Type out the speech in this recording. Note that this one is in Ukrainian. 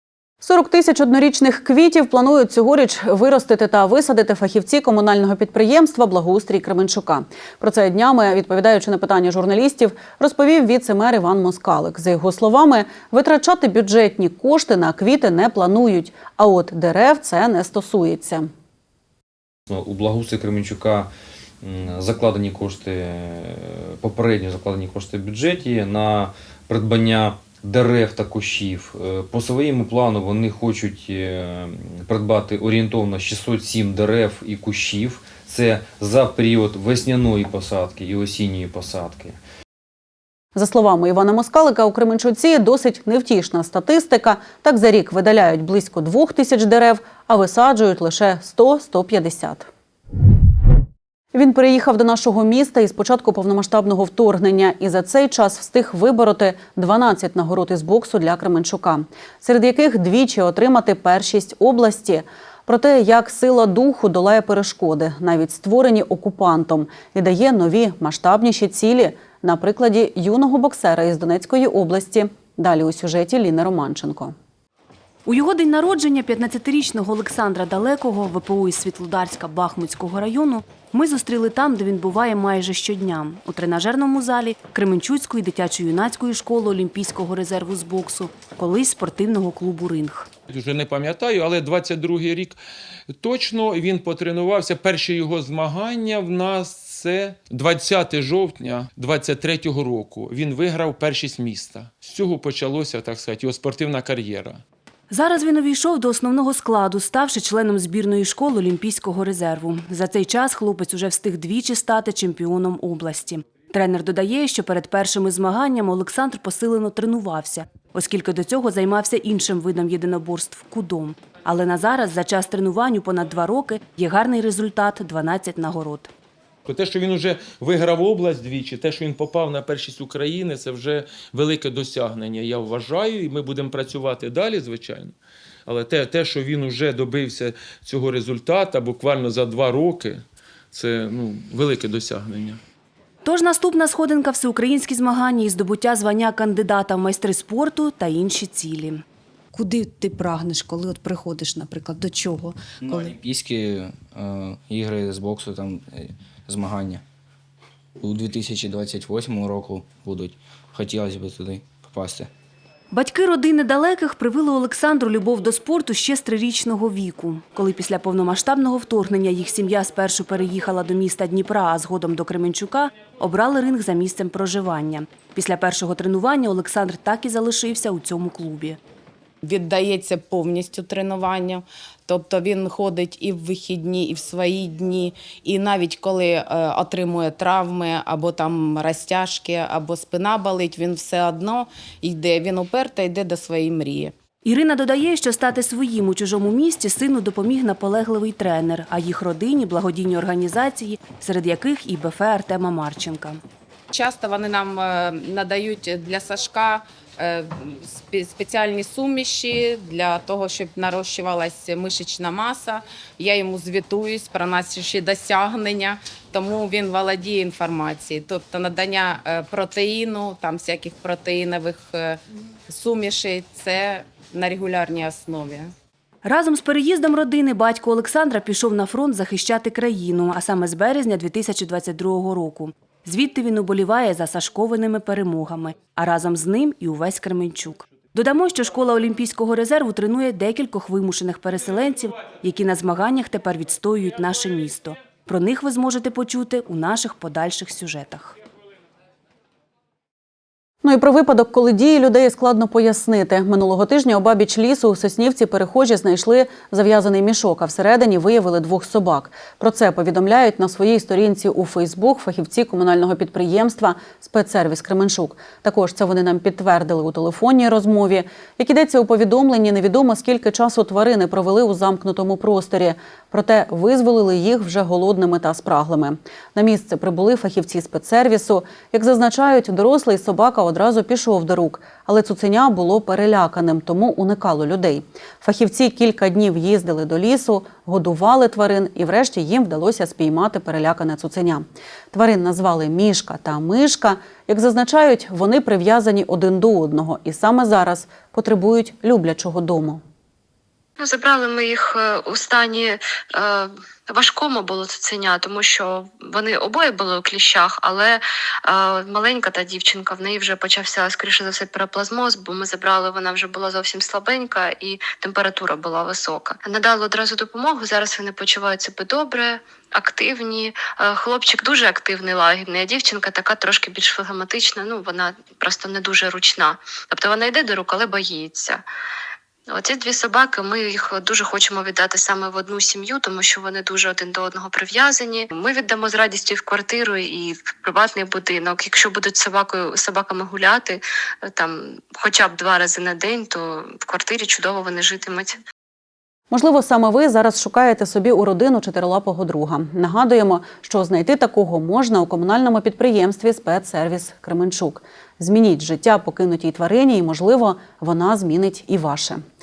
40 тисяч однорічних квітів планують цьогоріч виростити та висадити фахівці комунального підприємства Благоустрій Кременчука. Про це днями, відповідаючи на питання журналістів, розповів віце-мер Іван Москалик. За його словами, витрачати бюджетні кошти на квіти не планують. А от дерев це не стосується. У благоустрій Кременчука закладені кошти, е, попередньо закладені кошти в бюджеті на придбання дерев та кущів. Е, По своєму плану вони хочуть е, придбати орієнтовно 607 дерев і кущів. Це за період весняної посадки і осінньої посадки. За словами Івана Москалика, у Кременчуці досить невтішна статистика. Так за рік видаляють близько двох тисяч дерев, а висаджують лише 100-150. Він переїхав до нашого міста із початку повномасштабного вторгнення і за цей час встиг вибороти 12 нагород із боксу для Кременчука, серед яких двічі отримати першість області. Про те, як сила духу долає перешкоди, навіть створені окупантом, і дає нові масштабніші цілі на прикладі юного боксера із Донецької області. Далі у сюжеті Ліни Романченко. У його день народження 15-річного Олександра Далекого, ВПУ із Світлодарська Бахмутського району, ми зустріли там, де він буває майже щодня – у тренажерному залі Кременчуцької дитячо-юнацької школи Олімпійського резерву з боксу, колись спортивного клубу Ринг. Вже не пам'ятаю, але 22-й рік точно він потренувався. Перші його змагання в нас це 20 жовтня 23-го року. Він виграв першість міста. З цього почалося, так сказати, його спортивна кар'єра. Зараз він увійшов до основного складу, ставши членом збірної школи Олімпійського резерву. За цей час хлопець уже встиг двічі стати чемпіоном області. Тренер додає, що перед першими змаганнями Олександр посилено тренувався, оскільки до цього займався іншим видом єдиноборств кудом. Але на зараз, за час тренувань у понад два роки, є гарний результат – 12 нагород. Те, що він вже виграв область двічі, те, що він попав на першість України, це вже велике досягнення. Я вважаю, і ми будемо працювати далі, звичайно. Але те, те що він вже добився цього результату буквально за два роки, це ну, велике досягнення. Тож наступна сходинка – всеукраїнські змагання і здобуття звання кандидата в майстри спорту та інші цілі. Куди ти прагнеш, коли от приходиш, наприклад, до чого? Ну, Коли? Олімпійські е, ігри з боксу, там е, змагання. У 2028 року будуть. Хотілося б туди попасти. Батьки родини далеких привили Олександру любов до спорту ще з трирічного віку. Коли після повномасштабного вторгнення їх сім'я спершу переїхала до міста Дніпра, а згодом до Кременчука, обрали ринг за місцем проживання. Після першого тренування Олександр так і залишився у цьому клубі. Віддається повністю тренуванню. Тобто він ходить і в вихідні, і в свої дні. І навіть коли е, отримує травми або там розтяжки, або спина болить, він все одно йде. Він уперто йде до своєї мрії. Ірина додає, що стати своїм у чужому місті сину допоміг наполегливий тренер, а їх родині благодійні організації, серед яких і БФ Артема Марченка. Часто вони нам е, надають для Сашка спеціальні суміші для того, щоб нарощувалася мишечна маса. Я йому звітуюсь про наші досягнення, тому він володіє інформацією. Тобто надання е, протеїну, там всяких протеїнових е, сумішей це на регулярній основі. Разом з переїздом родини батько Олександра пішов на фронт захищати країну, а саме з березня 2022 року. Звідти він уболіває за Сашковиними перемогами, а разом з ним і увесь Кременчук. Додамо, що школа Олімпійського резерву тренує декількох вимушених переселенців, які на змаганнях тепер відстоюють наше місто. Про них ви зможете почути у наших подальших сюжетах. Ну і про випадок, коли дії людей складно пояснити. Минулого тижня обабіч лісу у Соснівці перехожі знайшли зав'язаний мішок, а всередині виявили двох собак. Про це повідомляють на своїй сторінці у Фейсбук фахівці комунального підприємства «Спецсервіс Кременчук». Також це вони нам підтвердили у телефонній розмові. Як ідеться у повідомленні, невідомо скільки часу тварини провели у замкнутому просторі. Проте визволили їх вже голодними та спраглими. На місце прибули фахівці спецсервісу. Як зазначають, дорослий собака одразу пішов до рук, але цуценя було переляканим, тому уникало людей. Фахівці кілька днів їздили до лісу, годували тварин, і врешті їм вдалося спіймати перелякане цуценя. Тварин назвали мішка та мишка. Як зазначають, вони прив'язані один до одного і саме зараз потребують люблячого дому. Ну, забрали ми їх е, у стані е, важкому було цуценя, тому що вони обоє були у кліщах, але е, маленька та дівчинка, в неї вже почався, скоріше за все, переплазмоз, бо ми забрали, вона вже була зовсім слабенька і температура була висока. Надали одразу допомогу. Зараз вони почувають себе добре. Активні, Е, хлопчик дуже активний, лагідний, а дівчинка така трошки більш флегматична. Ну вона просто не дуже ручна. Тобто вона йде до рук, але боїться. Оці дві собаки, ми їх дуже хочемо віддати саме в одну сім'ю, тому що вони дуже один до одного прив'язані. Ми віддамо з радістю в квартиру, і в приватний будинок. Якщо будуть собакою собаками гуляти е, там хоча б два рази на день, то в квартирі чудово вони житимуть. Можливо, саме ви зараз шукаєте собі у родину чотирилапого друга. Нагадуємо, що знайти такого можна у комунальному підприємстві спецсервіс Кременчук. Змініть життя покинутій тварині, і можливо, вона змінить і ваше.